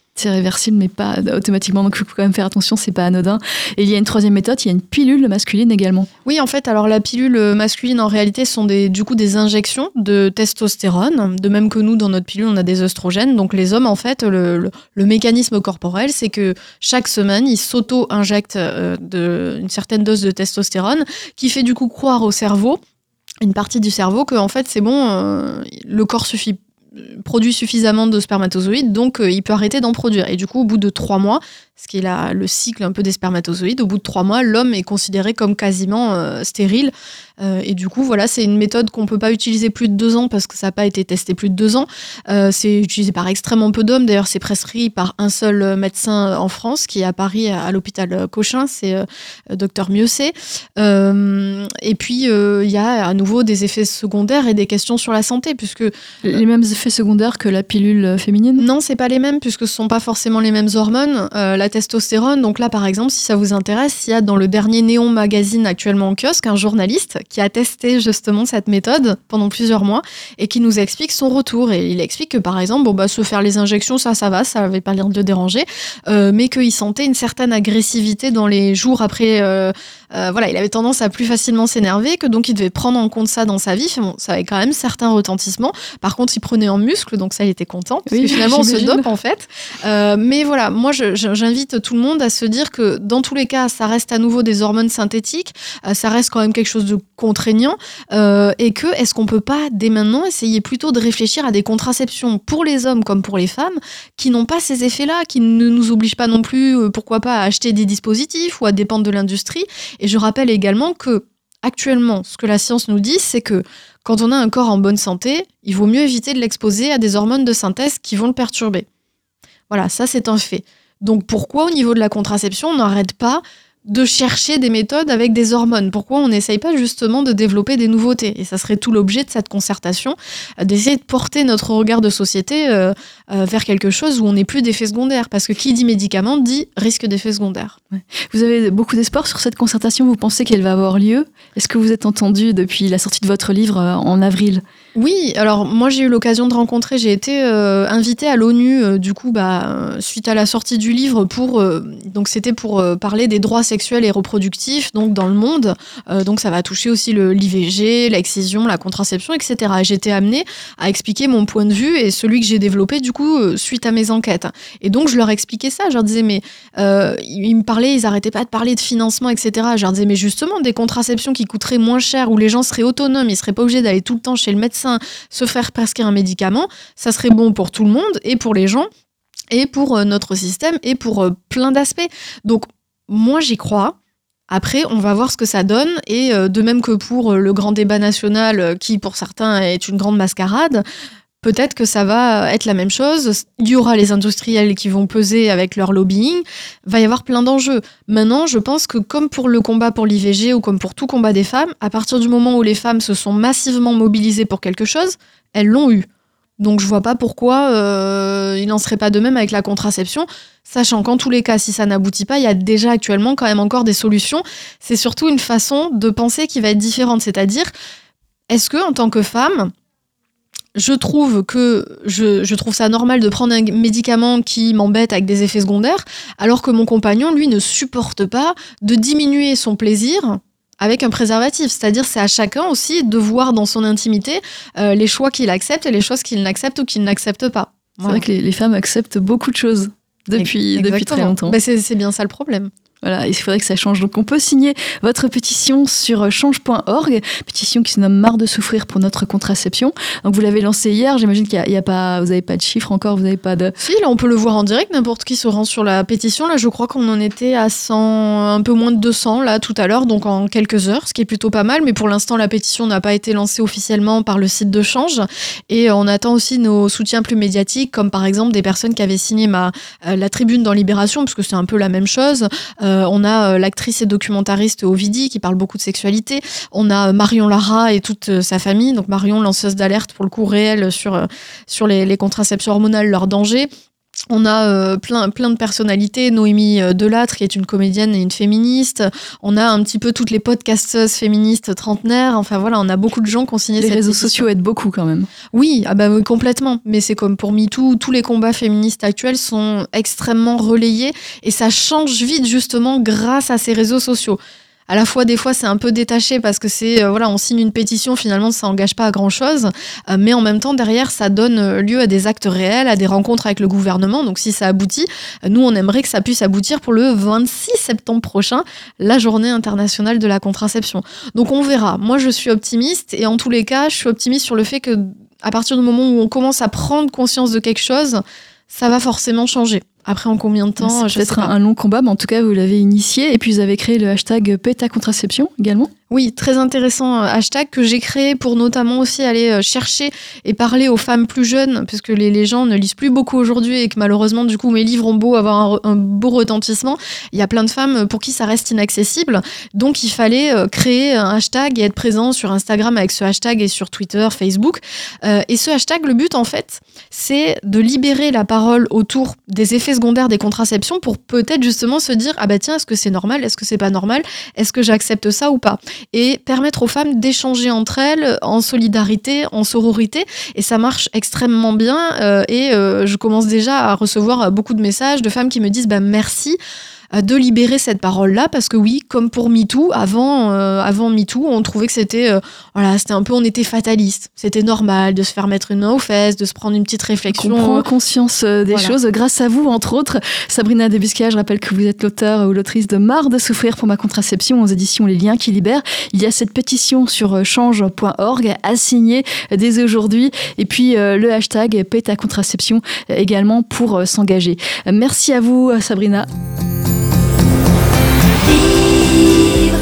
C'est réversible, mais pas automatiquement. Donc, il faut quand même faire attention, c'est pas anodin. Et il y a une troisième méthode, il y a une pilule masculine également. Oui, en fait, alors la pilule masculine, en réalité, sont des, du coup des injections de testostérone. De même que nous, dans notre pilule, on a des oestrogènes. Donc, les hommes, en fait, le, mécanisme corporel, c'est que chaque semaine, ils s'auto-injectent euh, une certaine dose de testostérone qui fait du coup croire au cerveau une partie du cerveau que en fait c'est bon, euh, le corps suffit produit suffisamment de spermatozoïdes, donc euh, il peut arrêter d'en produire. Et du coup, au bout de trois mois, ce qui est la, le cycle un peu des spermatozoïdes, au bout de trois mois, l'homme est considéré comme quasiment euh, stérile. Euh, et du coup, voilà, c'est une méthode qu'on peut pas utiliser plus de deux ans parce que ça n'a pas été testé plus de deux ans. c'est utilisé par extrêmement peu d'hommes. D'ailleurs, c'est prescrit par un seul médecin en France qui est à Paris à, l'hôpital Cochin, c'est docteur Mieuxet. et puis, il y a à nouveau des effets secondaires et des questions sur la santé, puisque... Les mêmes effets secondaires que la pilule féminine? Non, c'est pas les mêmes puisque ce sont pas forcément les mêmes hormones. Euh, la testostérone, donc là par exemple, si ça vous intéresse, il y a dans le dernier Néon Magazine actuellement en kiosque un journaliste qui a testé justement cette méthode pendant plusieurs mois et qui nous explique son retour. Et il explique que par exemple, bon bah se faire les injections, ça, ça va, ça avait pas l'air de déranger, euh, mais qu'il sentait une certaine agressivité dans les jours après. Euh, voilà, il avait tendance à plus facilement s'énerver, que donc il devait prendre en compte ça dans sa vie. Bon, ça avait quand même certains retentissements. Par contre, il prenait en muscle, donc ça, il était content. Parce que finalement, on se dope, en fait. Euh, mais voilà, moi, j'invite tout le monde à se dire que dans tous les cas, ça reste à nouveau des hormones synthétiques. Euh, ça reste quand même quelque chose de contraignant. Euh, et que, est-ce qu'on peut pas, dès maintenant, essayer plutôt de réfléchir à des contraceptions pour les hommes comme pour les femmes qui n'ont pas ces effets-là, qui ne nous obligent pas non plus, pourquoi pas, à acheter des dispositifs ou à dépendre de l'industrie? Et je rappelle également que actuellement, ce que la science nous dit, c'est que quand on a un corps en bonne santé, il vaut mieux éviter de l'exposer à des hormones de synthèse qui vont le perturber. Voilà, ça c'est un fait. Donc pourquoi au niveau de la contraception, on n'arrête pas de chercher des méthodes avec des hormones. Pourquoi on n'essaye pas justement de développer des nouveautés? Et ça serait tout l'objet de cette concertation, euh, d'essayer de porter notre regard de société euh, euh, vers quelque chose où on n'est plus d'effets secondaires. Parce que qui dit médicament dit risque d'effets secondaires. Vous avez beaucoup d'espoir sur cette concertation? Vous pensez qu'elle va avoir lieu? Est-ce que vous êtes entendu depuis la sortie de votre livre en avril? Oui, alors moi j'ai eu l'occasion de rencontrer, j'ai été euh, invitée à l'ONU euh, du coup bah, suite à la sortie du livre pour euh, donc c'était pour parler des droits sexuels et reproductifs donc dans le monde donc ça va toucher aussi le l'IVG, l'excision, la contraception etc. J'étais amenée à expliquer mon point de vue et celui que j'ai développé du coup suite à mes enquêtes et donc je leur expliquais ça, je leur disais mais ils me parlaient, ils arrêtaient pas de parler de financement etc. Je leur disais mais justement des contraceptions qui coûteraient moins cher où les gens seraient autonomes, ils seraient pas obligés d'aller tout le temps chez le médecin se faire prescrire un médicament, ça serait bon pour tout le monde et pour les gens et pour euh, notre système et pour euh, plein d'aspects. Donc moi j'y crois. Après, on va voir ce que ça donne. Et euh, de même que pour le grand débat national, qui pour certains est une grande mascarade, Peut-être que ça va être la même chose. Il y aura les industriels qui vont peser avec leur lobbying. Va y avoir plein d'enjeux. Maintenant, je pense que comme pour le combat pour l'IVG ou comme pour tout combat des femmes, à partir du moment où les femmes se sont massivement mobilisées pour quelque chose, elles l'ont eu. Donc je vois pas pourquoi euh, il n'en serait pas de même avec la contraception, sachant qu'en tous les cas, si ça n'aboutit pas, il y a déjà actuellement quand même encore des solutions. C'est surtout une façon de penser qui va être différente, c'est-à-dire est-ce que en tant que femme, je trouve que je, je, trouve ça normal de prendre un médicament qui m'embête avec des effets secondaires, alors que mon compagnon, lui, ne supporte pas de diminuer son plaisir avec un préservatif. C'est-à-dire, c'est à chacun aussi de voir dans son intimité euh, les choix qu'il accepte et les choses qu'il n'accepte ou qu'il n'accepte pas. C'est vrai que les, femmes acceptent beaucoup de choses depuis, depuis très longtemps. Bah, c'est bien ça le problème. Voilà, il faudrait que ça change. Donc on peut signer votre pétition sur change.org, pétition qui se nomme Marre de souffrir pour notre contraception. Donc vous l'avez lancée hier, j'imagine qu'il n'y a, pas, vous n'avez pas de chiffres encore, vous n'avez pas de... Si, là on peut le voir en direct, n'importe qui se rend sur la pétition. Là je crois qu'on en était à 100, un peu moins de 200 là tout à l'heure, donc en quelques heures, ce qui est plutôt pas mal. Mais pour l'instant la pétition n'a pas été lancée officiellement par le site de Change. Et on attend aussi nos soutiens plus médiatiques, comme par exemple des personnes qui avaient signé ma, euh, la tribune dans Libération, parce que c'est un peu la même chose. Euh, on a euh, l'actrice et documentariste Ovidie qui parle beaucoup de sexualité. On a euh, Marion Lara et toute sa famille. Donc Marion, lanceuse d'alerte pour le coup réel sur, sur les, les contraceptions hormonales, leur danger. On a euh, plein, plein de personnalités. Noémie euh, Delattre, qui est une comédienne et une féministe. On a un petit peu toutes les podcasteuses féministes trentenaires. Enfin voilà, on a beaucoup de gens qui ont signé les cette réseaux sociaux aident beaucoup quand même. Oui, ah bah, complètement. Mais c'est comme pour MeToo, tous les combats féministes actuels sont extrêmement relayés et ça change vite justement grâce à ces réseaux sociaux à la fois des fois c'est un peu détaché parce que c'est euh, voilà on signe une pétition finalement ça engage pas à grand chose euh, mais en même temps derrière ça donne euh, lieu à des actes réels à des rencontres avec le gouvernement. Donc si ça aboutit nous on aimerait que ça puisse aboutir pour le 26 septembre prochain la journée internationale de la contraception. Donc on verra. Moi je suis optimiste et en tous les cas je suis optimiste sur le fait que à partir du moment où on commence à prendre conscience de quelque chose ça va forcément changer. Après, en combien de temps C'est peut-être un, long combat, mais en tout cas, vous l'avez initié. Et puis, vous avez créé le hashtag PETA Contraception également. Oui, très intéressant euh, hashtag que j'ai créé pour notamment aussi aller euh, chercher et parler aux femmes plus jeunes, puisque les, les gens ne lisent plus beaucoup aujourd'hui et que malheureusement, du coup, mes livres ont beau avoir un, beau retentissement. Il y a plein de femmes pour qui ça reste inaccessible. Donc, il fallait euh, créer un hashtag et être présent sur Instagram avec ce hashtag et sur Twitter, Facebook. et ce hashtag, le but, en fait, c'est de libérer la parole autour des effets secondaires des contraceptions pour peut-être justement se dire, ah bah tiens, est-ce que c'est normal? Est-ce que c'est pas normal? Est-ce que j'accepte ça ou pas? Et permettre aux femmes d'échanger entre elles en solidarité, en sororité. Et ça marche extrêmement bien. Euh, et euh, je commence déjà à recevoir beaucoup de messages de femmes qui me disent bah, merci de libérer cette parole-là, parce que oui, comme pour MeToo, avant, euh, avant MeToo, on trouvait que c'était, euh, voilà, c'était un peu, on était fataliste. C'était normal de se faire mettre une main aux fesses, de se prendre une petite réflexion. On prend conscience euh, des choses grâce à vous, entre autres. Sabrina Debusca, je rappelle que vous êtes l'auteur ou l'autrice de Marre de souffrir pour ma contraception aux éditions Les Liens qui libèrent. Il y a cette pétition sur change.org à signer dès aujourd'hui. Et puis le hashtag Paie ta contraception également pour s'engager. Merci à vous, Sabrina.